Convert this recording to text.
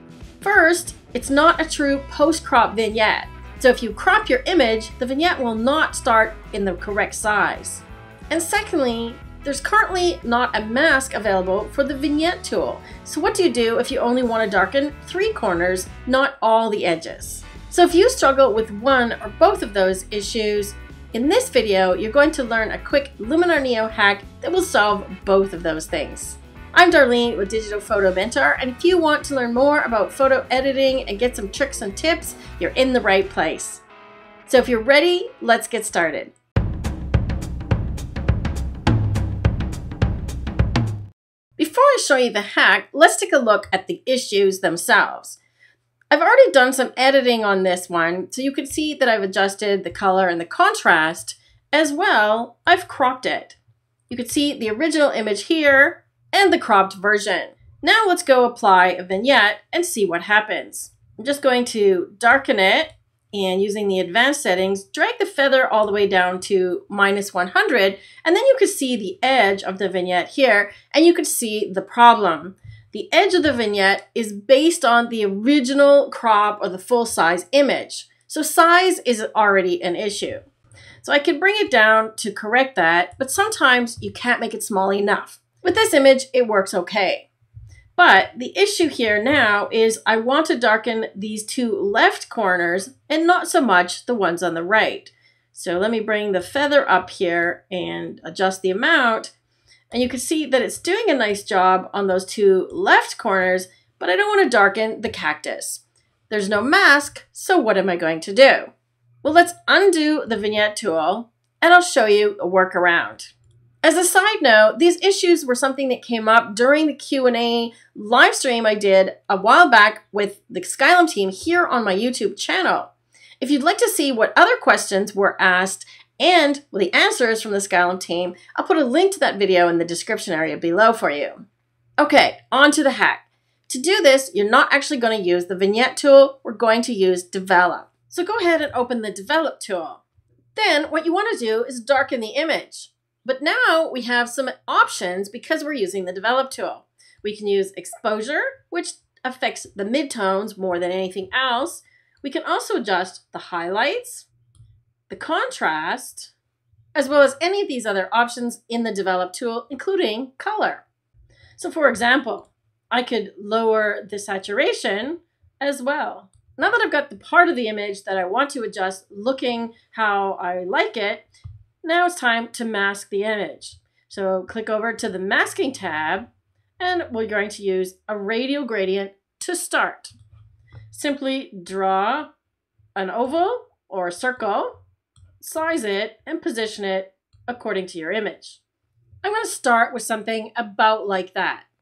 First, it's not a true post-crop vignette. So if you crop your image, the vignette will not start in the correct size. And secondly, there's currently not a mask available for the vignette tool. So what do you do if you only want to darken three corners, not all the edges? So if you struggle with one or both of those issues, in this video, you're going to learn a quick Luminar Neo hack that will solve both of those things. I'm Darlene with Digital Photo Mentor, and if you want to learn more about photo editing and get some tricks and tips, you're in the right place. So if you're ready, let's get started. Before I show you the hack, let's take a look at the issues themselves. I've already done some editing on this one, so you can see that I've adjusted the color and the contrast. As well, I've cropped it. You can see the original image here and the cropped version. Now let's go apply a vignette and see what happens. I'm just going to darken it and using the advanced settings, drag the feather all the way down to minus 100, and then you can see the edge of the vignette here, and you can see the problem. The edge of the vignette is based on the original crop or the full size image. So size is already an issue. So I can bring it down to correct that, but sometimes you can't make it small enough. With this image, it works okay. But the issue here now is I want to darken these two left corners and not so much the ones on the right. So let me bring the feather up here and adjust the amount. And you can see that it's doing a nice job on those two left corners, but I don't want to darken the cactus. There's no mask, so what am I going to do? Well, let's undo the vignette tool and I'll show you a workaround. As a side note, these issues were something that came up during the Q&A live stream I did a while back with the Skylum team here on my YouTube channel. If you'd like to see what other questions were asked and the answers from the Skylum team, I'll put a link to that video in the description area below for you. Okay, on to the hack. To do this, you're not actually going to use the vignette tool, we're going to use develop. So go ahead and open the develop tool. Then what you want to do is darken the image. But now we have some options because we're using the develop tool. We can use exposure, which affects the midtones more than anything else. We can also adjust the highlights, the contrast, as well as any of these other options in the develop tool, including color. So for example, I could lower the saturation as well. Now that I've got the part of the image that I want to adjust looking how I like it, now it's time to mask the image. So click over to the masking tab and we're going to use a radial gradient to start. Simply draw an oval or a circle size it, and position it according to your image. I'm going to start with something about like that.